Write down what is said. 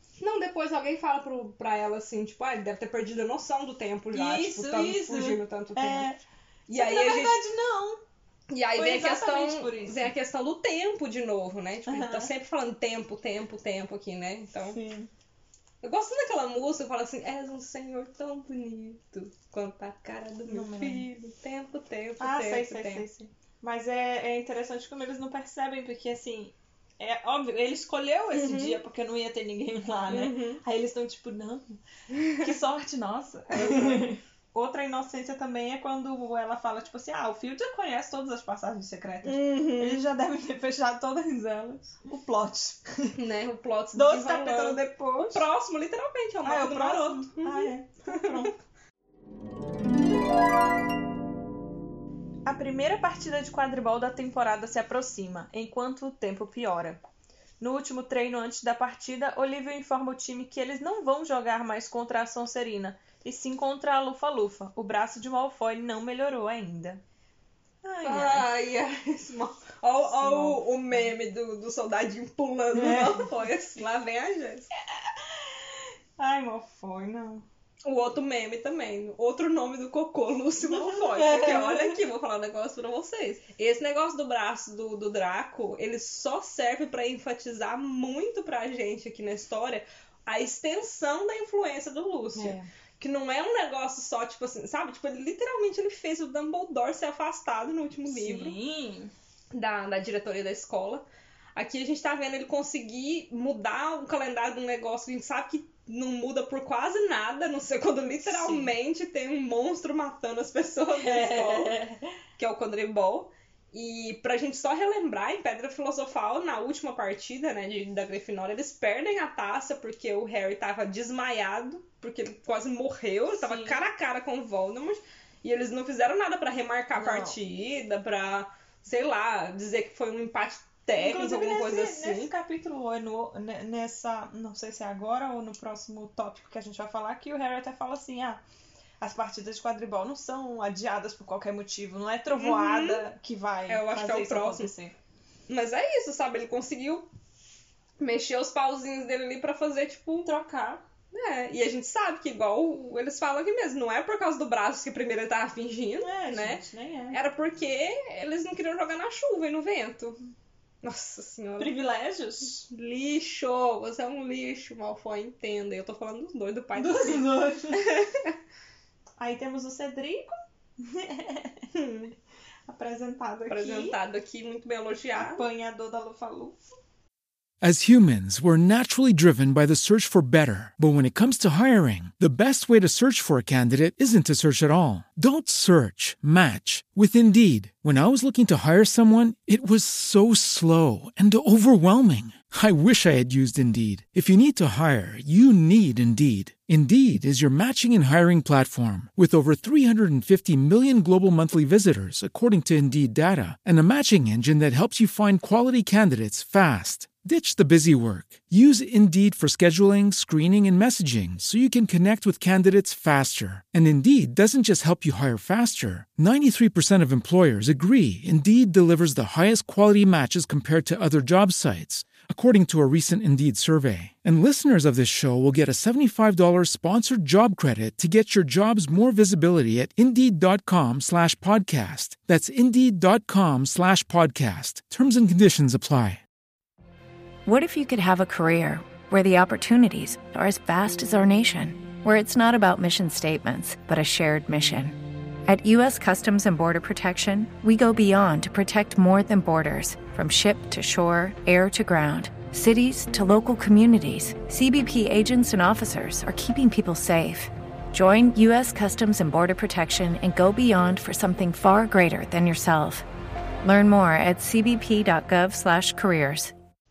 Não, depois alguém fala pro, pra ela assim, tipo, ah, ele deve ter perdido a noção do tempo já, Isso, tipo, isso. fugindo tanto tempo. É. E Só aí na a gente verdade, não. E aí Foi vem a, questão, vem a questão do tempo de novo, né? Tipo, ele tá sempre falando tempo, tempo, tempo aqui, né? Então, Sim. eu gosto daquela música fala assim, és um senhor tão bonito quanto a cara do meu Não me filho. Tempo, tempo, Ah, tempo, sei, sei, tempo. sei, sei. Mas é, é interessante como eles não percebem, porque assim, é óbvio, ele escolheu esse Uhum. dia porque não ia ter ninguém lá, né? Uhum. Aí eles estão tipo, não, que sorte nossa. Outra inocência também é quando ela fala, tipo assim, ah, o Field já conhece todas as passagens secretas. Uhum. Eles já devem ter fechado todas elas. O plot. Né? O plot Dois capítulos depois. Próximo, literalmente, é o Ah, é o do próximo? maroto. Uhum. Ah, é. Pronto. A primeira partida de quadribol da temporada se aproxima, enquanto o tempo piora. No último treino antes da partida, Olivia informa o time que eles não vão jogar mais contra a Sonserina, e sim contra a Lufa-Lufa. O braço de Malfoy não melhorou ainda. Ai, ai. ai Olha o, o meme do, do soldadinho pulando é. Malfoy, assim, lá vem a Jéssica. Ai, Malfoy, não. O outro meme também. Outro nome do cocô, Lúcio Malfoy. Porque olha aqui, vou falar um negócio pra vocês. Esse negócio do braço do, do Draco, ele só serve para enfatizar muito pra gente aqui na história a extensão da influência do Lúcio. É. Que não é um negócio só, tipo assim, sabe? Tipo, ele literalmente ele fez o Dumbledore ser afastado no último livro. Sim. Da, da diretoria da escola. Aqui a gente tá vendo ele conseguir mudar o calendário de um negócio que a gente sabe que não muda por quase nada, não sei quando literalmente Sim. tem um monstro matando as pessoas na escola, que é o Quadribol. E pra gente só relembrar, em Pedra Filosofal, na última partida, né, de, da Grifinória, eles perdem a taça porque o Harry tava desmaiado, porque ele quase morreu, ele tava cara a cara com o Voldemort, e eles não fizeram nada para remarcar não. a partida, pra, sei lá, dizer que foi um empate técnico, Inclusive, alguma nesse, coisa assim. Nesse capítulo, no, nessa, não sei se é agora ou no próximo tópico que a gente vai falar, que o Harry até fala assim, ah, as partidas de quadribol não são adiadas por qualquer motivo, não é trovoada uhum. que vai é, eu acho fazer que é o próximo. acontecer. Mas é isso, sabe? Ele conseguiu mexer os pauzinhos dele ali para fazer, tipo, trocar. É, e a gente sabe que, igual eles falam aqui mesmo, não é por causa do braço que primeiro ele tava fingindo, é, né? Gente, nem é. Era porque eles não queriam jogar na chuva e no vento. Nossa senhora. Privilégios? Lixo! Você é um lixo, Malfoy, entenda. Eu tô falando dos dois, do pai do Dos dois. Aí temos o Cedrico. Apresentado aqui. Apresentado aqui, muito bem elogiado. Apanhador da Lufa-Lufa. As humans, we're naturally driven by the search for better. But when it comes to hiring, the best way to search for a candidate isn't to search at all. Don't search, match with Indeed. When I was looking to hire someone, it was so slow and overwhelming. I wish I had used Indeed. If you need to hire, you need Indeed. Indeed is your matching and hiring platform with over 350 million global monthly visitors, according to Indeed data, and a matching engine that helps you find quality candidates fast. Ditch the busy work. Use Indeed for scheduling, screening, and messaging so you can connect with candidates faster. And Indeed doesn't just help you hire faster. 93% of employers agree Indeed delivers the highest quality matches compared to other job sites, according to a recent Indeed survey. And listeners of this show will get a $75 sponsored job credit to get your jobs more visibility at Indeed.com slash podcast. That's Indeed.com slash podcast. Terms and conditions apply. What if you could have a career where the opportunities are as vast as our nation, where it's not about mission statements, but a shared mission? At U.S. Customs and Border Protection, we go beyond to protect more than borders from ship to shore, air to ground. Cities to local communities, CBP agents and officers are keeping people safe. Join U.S. Customs and Border Protection and go beyond for something far greater than yourself. Learn more at cbp.gov/careers.